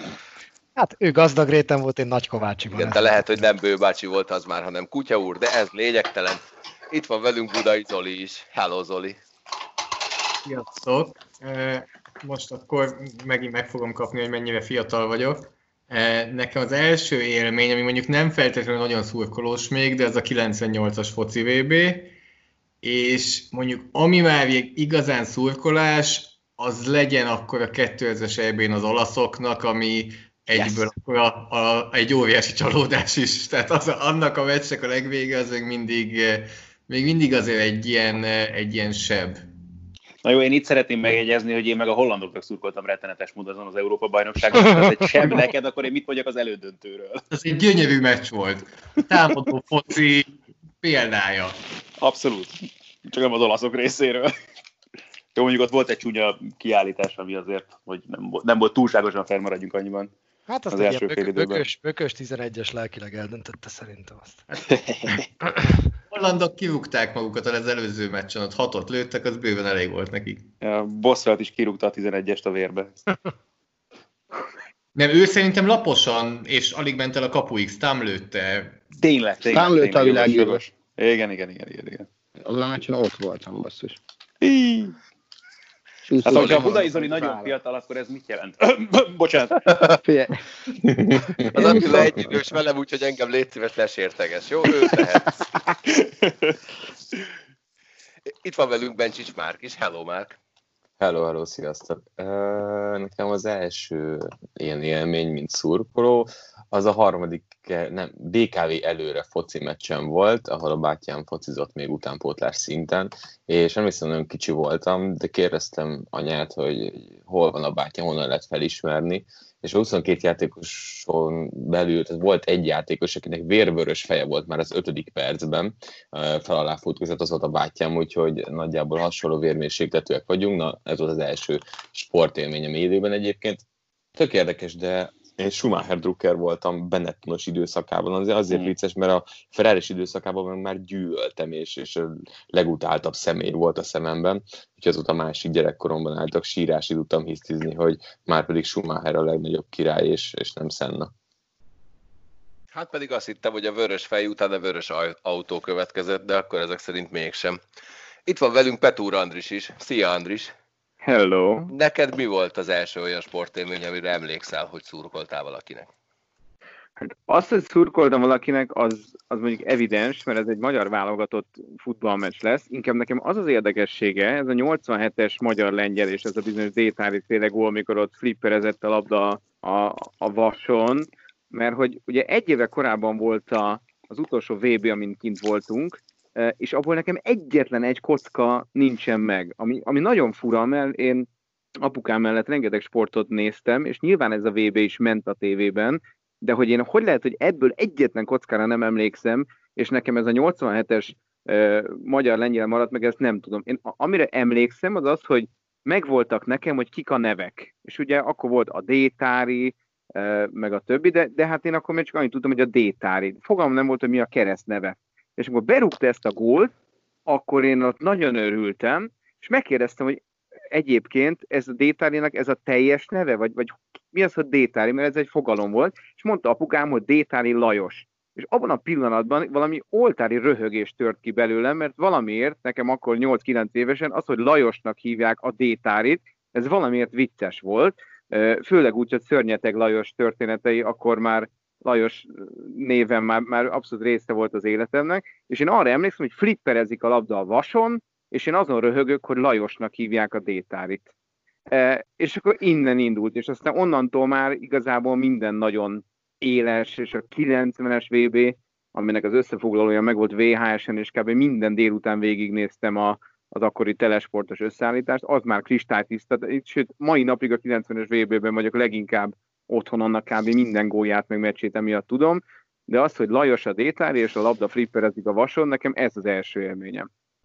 Hát ő gazdag réten volt, én Nagy Kovácsiban. Igen, de lehet, hogy nem Bő bácsi volt az már, hanem Kutya úr, de ez lényegtelen. Itt van velünk Budai Zoli is. Hello Zoli! Sziasztok! Most akkor megint meg fogom kapni, hogy mennyire fiatal vagyok. Nekem az első élmény, ami mondjuk nem feltétlenül nagyon szurkolós még, de ez a 98-as foci VB, és mondjuk ami már igazán szurkolás, az legyen akkor a 2000-es eb az olaszoknak, ami egyből yes. akkor a, a, egy óriási csalódás is. Tehát az, annak a meccsek a legvége az még mindig, még mindig azért egy ilyen, egy ilyen seb. Na jó, én itt szeretném megjegyezni, hogy én meg a hollandoknak szurkoltam rettenetes módon azon az Európa bajnokságon, ez egy sem neked, akkor én mit mondjak az elődöntőről? Ez egy gyönyörű meccs volt. Támadó foci példája. Abszolút. Csak nem az olaszok részéről. Jó, mondjuk ott volt egy csúnya kiállítás, ami azért, hogy nem, nem volt túlságosan felmaradjunk annyiban. Hát azt az egy ilyen bök, bökös, bökös 11-es lelkileg eldöntötte szerintem azt. hollandok kirúgták magukat az előző meccsen, ott hatot lőttek, az bőven elég volt nekik. Ja, Bosszalt is kirúgta a 11-est a vérbe. Nem, ő szerintem laposan, és alig ment el a kapuig, Stam lőtte. Tényleg, tényleg. Stam lőtte a világjövős. Igen, igen, igen, igen, igen. Az a meccsen ott voltam, basszus. Hát, hogyha a Budai Zoli nagyon fiatal, akkor ez mit jelent? Bocsánat. az Attila egy idős velem, úgyhogy engem légy szíves, ne sérteges, jó? Ő lehet. Itt van velünk Bencsics Márk is. Hello, Márk. Hello, hello, sziasztok! Nekem az első ilyen élmény, mint szurkoló, az a harmadik, nem, BKV előre foci meccsen volt, ahol a bátyám focizott még utánpótlás szinten, és nem hiszem, nagyon kicsi voltam, de kérdeztem anyát, hogy hol van a bátyám, honnan lehet felismerni, és a 22 játékoson belül, tehát volt egy játékos, akinek vérvörös feje volt már az ötödik percben, fel alá futkozott, az volt a bátyám, úgyhogy nagyjából hasonló vérmérsékletűek vagyunk, na ez volt az első sportélményem élőben egyébként. Tök érdekes, de én Schumacher Drucker voltam Benettonos időszakában, azért, azért mm. vicces, mert a ferrari időszakában meg már gyűlöltem, és, és a legutáltabb személy volt a szememben, úgyhogy azóta másik gyerekkoromban álltak, sírási tudtam hisztizni, hogy már pedig Schumacher a legnagyobb király, és, és nem Senna. Hát pedig azt hittem, hogy a vörös fej után a vörös autó következett, de akkor ezek szerint mégsem. Itt van velünk Petúr Andris is. Szia Andris! Hello! Neked mi volt az első olyan sportélmény, amire emlékszel, hogy szurkoltál valakinek? Hát azt, hogy szurkoltam valakinek, az, az mondjuk evidens, mert ez egy magyar válogatott futballmeccs lesz. Inkább nekem az az érdekessége, ez a 87-es magyar-lengyel és ez a bizonyos Détári féle gól, mikor ott flipperezett a labda a, a vason, mert hogy ugye egy éve korábban volt a, az utolsó VB, amin kint voltunk, és abból nekem egyetlen egy kocka nincsen meg, ami, ami nagyon fura, mert én apukám mellett rengeteg sportot néztem, és nyilván ez a VB is ment a tévében, de hogy én hogy lehet, hogy ebből egyetlen kockára nem emlékszem, és nekem ez a 87-es uh, magyar-lengyel maradt meg, ezt nem tudom. Én amire emlékszem, az az, hogy megvoltak nekem, hogy kik a nevek. És ugye akkor volt a Détári, uh, meg a többi, de, de hát én akkor még csak annyit tudtam, hogy a Détári. Fogalmam nem volt, hogy mi a keresztneve és amikor berúgta ezt a gólt, akkor én ott nagyon örültem, és megkérdeztem, hogy egyébként ez a Détárinak ez a teljes neve, vagy, vagy mi az, hogy Détári, mert ez egy fogalom volt, és mondta apukám, hogy Détári Lajos. És abban a pillanatban valami oltári röhögés tört ki belőlem, mert valamiért, nekem akkor 8-9 évesen, az, hogy Lajosnak hívják a Détárit, ez valamiért vicces volt, főleg úgy, hogy Szörnyeteg Lajos történetei akkor már Lajos néven már, már abszolút része volt az életemnek, és én arra emlékszem, hogy flipperezik a labda a vason, és én azon röhögök, hogy Lajosnak hívják a détárit. E, és akkor innen indult, és aztán onnantól már igazából minden nagyon éles, és a 90-es VB, aminek az összefoglalója meg volt VHS-en, és kb. minden délután végignéztem a, az akkori telesportos összeállítást, az már kristálytiszta, sőt, mai napig a 90-es VB-ben vagyok leginkább otthon annak kb. minden gólját meg meccsét emiatt tudom, de az, hogy Lajos a détári és a labda flipperezik a vason, nekem ez az első élményem.